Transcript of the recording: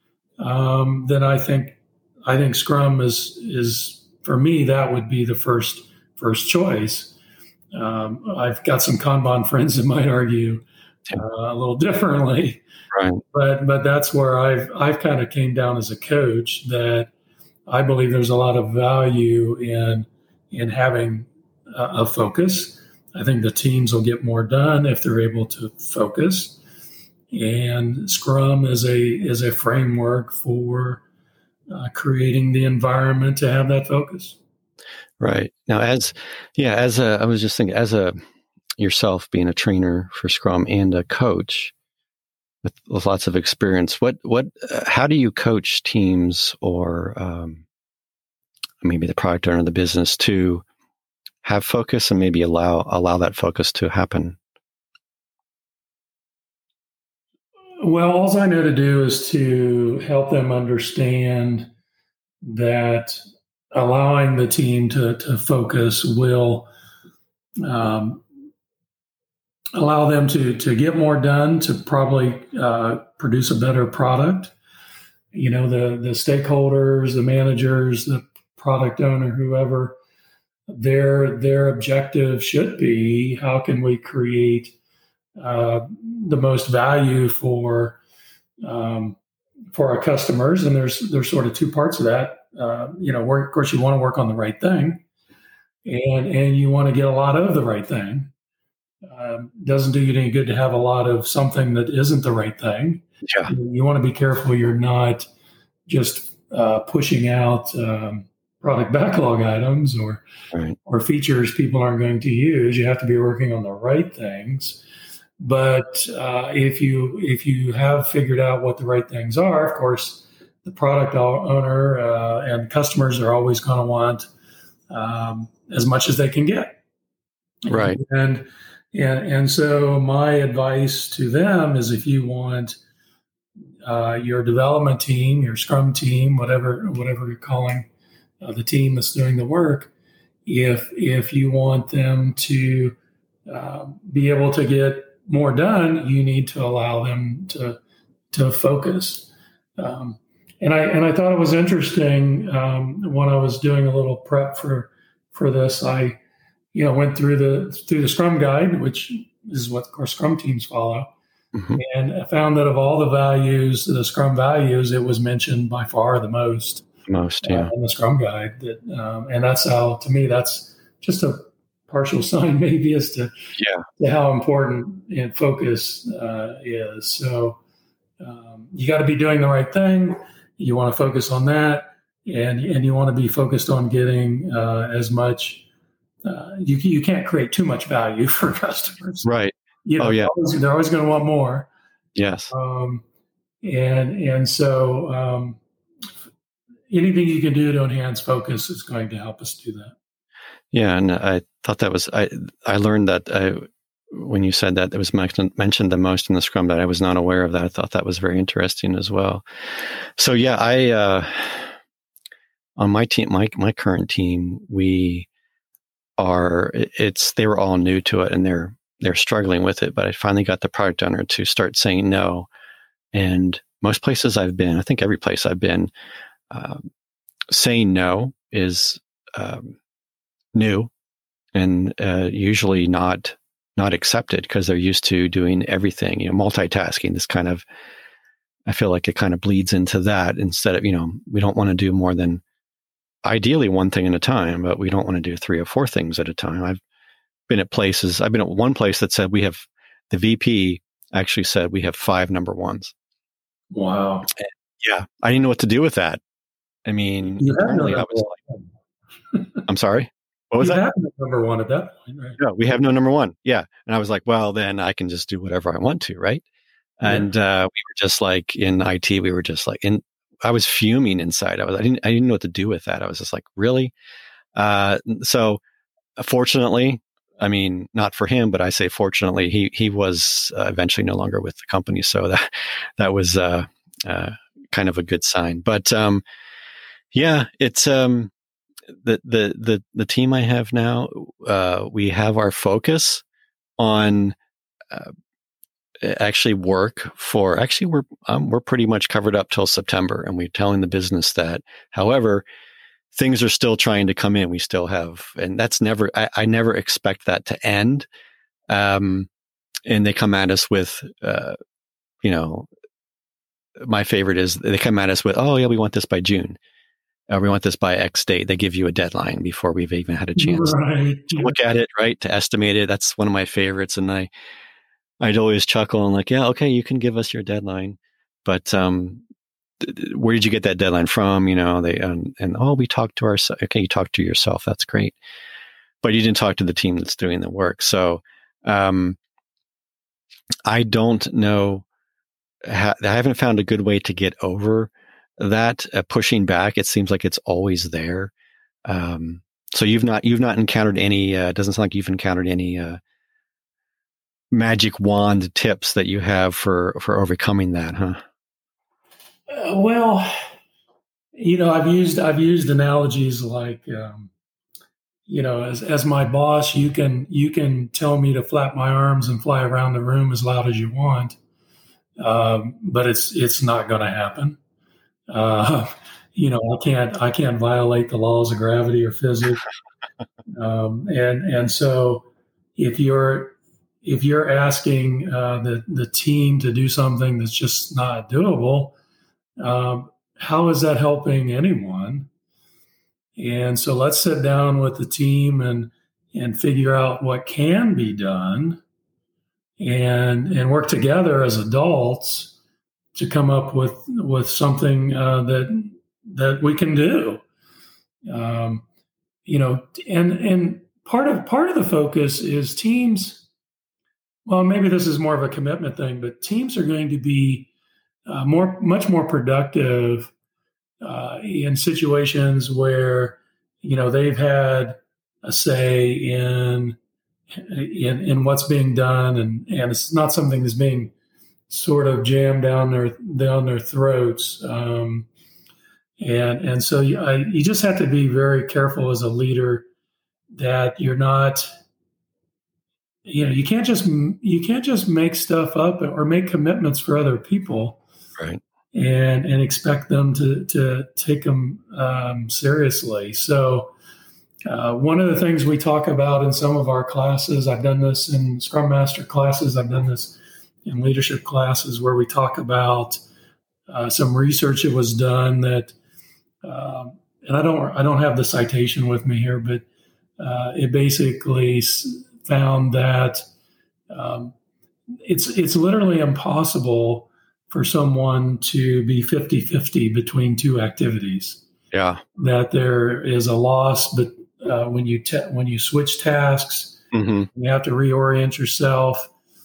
Um, then I think I think Scrum is is for me that would be the first first choice. Um, I've got some Kanban friends that might argue uh, a little differently, right. but but that's where I've I've kind of came down as a coach that I believe there's a lot of value in in having a, a focus. I think the teams will get more done if they're able to focus. And Scrum is a is a framework for uh, creating the environment to have that focus. Right now, as yeah, as a I was just thinking, as a yourself being a trainer for Scrum and a coach, with, with lots of experience. What what uh, how do you coach teams or um, maybe the product owner of the business to have focus and maybe allow allow that focus to happen? Well, all I know to do is to help them understand that allowing the team to, to focus will um, allow them to to get more done, to probably uh, produce a better product. You know, the the stakeholders, the managers, the product owner, whoever, their their objective should be how can we create uh, the most value for um, for our customers, and there's there's sort of two parts of that. Uh, you know, work, of course, you want to work on the right thing, and and you want to get a lot of the right thing. Um, doesn't do you any good to have a lot of something that isn't the right thing. Yeah. You, you want to be careful you're not just uh, pushing out um, product backlog items or Right. or features people aren't going to use. You have to be working on the right things. But uh, if you if you have figured out what the right things are, of course, the product owner uh, and customers are always going to want um, as much as they can get. Right. And and and so my advice to them is if you want uh, your development team, your Scrum team, whatever whatever you're calling uh, the team that's doing the work, if if you want them to uh, be able to get more done, you need to allow them to to focus. Um, and I and I thought it was interesting um, when I was doing a little prep for for this. I you know went through the through the Scrum guide, which is what of course Scrum teams follow, Mhm. and I found that of all the values, the Scrum values, it was mentioned by far the most Most, uh, yeah. in the Scrum guide. That um, and that's how to me that's just a partial sign maybe as to, Yeah. to how important and focus uh, is. So um, you got to be doing the right thing. You want to focus on that, and and you want to be focused on getting uh, as much. Uh, you you can't create too much value for customers. Right. You know, Oh, yeah. they're always, they're always going to want more. Yes. Um, and and so um, anything you can do to enhance focus is going to help us do that. Yeah, and I thought that was I. I learned that I, when you said that it was mentioned, mentioned the most in the Scrum that I was not aware of that. I thought that was very interesting as well. So yeah, I uh, on my team, my my current team, we are. It's they were all new to it and they're they're struggling with it. But I finally got the product owner to start saying no, and most places I've been, I think every place I've been, um, saying no is. Um, new and uh, usually not not accepted because they're used to doing everything you know multitasking this kind of i feel like it kind of bleeds into that instead of you know we don't want to do more than ideally one thing at a time but we don't want to do three or four things at a time i've been at places i've been at one place that said we have the vp actually said we have five number ones Wow. yeah i didn't know what to do with that i mean You no I was like, I'm sorry what was you that no number one at that point, right? no, we have no number one. Yeah. And I was like, well, then I can just do whatever I want to. Right. Yeah. And uh, we were just like in IT, we were just like, in, I was fuming inside. I was, I didn't, I didn't know what to do with that. I was just like, really? Uh, so fortunately, I mean, not for him, but I say fortunately, he, he was uh, eventually no longer with the company. So that, that was uh, uh, kind of a good sign. But um, yeah, it's, um, the the the the team I have now, uh, we have our focus on uh, actually work for. Actually, we're um, we're pretty much covered up till September, and we're telling the business that. However, things are still trying to come in. We still have, and that's never. I, I never expect that to end. Um, and they come at us with, uh, you know, my favorite is they come at us with, oh yeah, we want this by June uh, we want this by X date. They give you a deadline before we've even had a chance Right. to look at it, right? To estimate it. That's one of my favorites. And I, I'd always chuckle and like, yeah, okay, you can give us your deadline, but um, th- where did you get that deadline from? You know, they um, and oh, we talked to ourselves. Okay, you talked to yourself. That's great, but you didn't talk to the team that's doing the work. So, um, I don't know. Ha- I haven't found a good way to get over that uh, pushing back. It seems like it's always there. Um, so you've not you've not encountered any. Uh, doesn't sound like you've encountered any uh, magic wand tips that you have for for overcoming that, huh? Uh, well, you know, I've used I've used analogies like, um, you know, as as my boss, you can you can tell me to flap my arms and fly around the room as loud as you want, um, but it's it's not going to happen. Uh, you know, I can't I can't violate the laws of gravity or physics, um, and and so if you're if you're asking uh, the the team to do something that's just not doable, um, how is that helping anyone? And so let's sit down with the team and and figure out what can be done and and work together as adults to come up with with something uh, that that we can do. Um, you know, and and part of part of the focus is teams. Well, maybe this is more of a commitment thing, but teams are going to be uh, more much more productive uh, in situations where you know they've had a say in in in what's being done, and and it's not something that's being sort of jammed down their down their throats. Um, and and so you, I, you just have to be very careful as a leader that you're not you know you can't just you can't just make stuff up or make commitments for other people right and and expect them to to take them um, seriously so uh, one of the things we talk about in some of our classes, I've done this in Scrum Master classes, I've done this in leadership classes where we talk about uh, some research that was done that, um, and I don't I don't have the citation with me here, but uh, it basically found that um, it's it's literally impossible for someone to be 50-50 between two activities. Yeah. That there is a loss but uh, when you te- when you switch tasks, mm-hmm. you have to reorient yourself.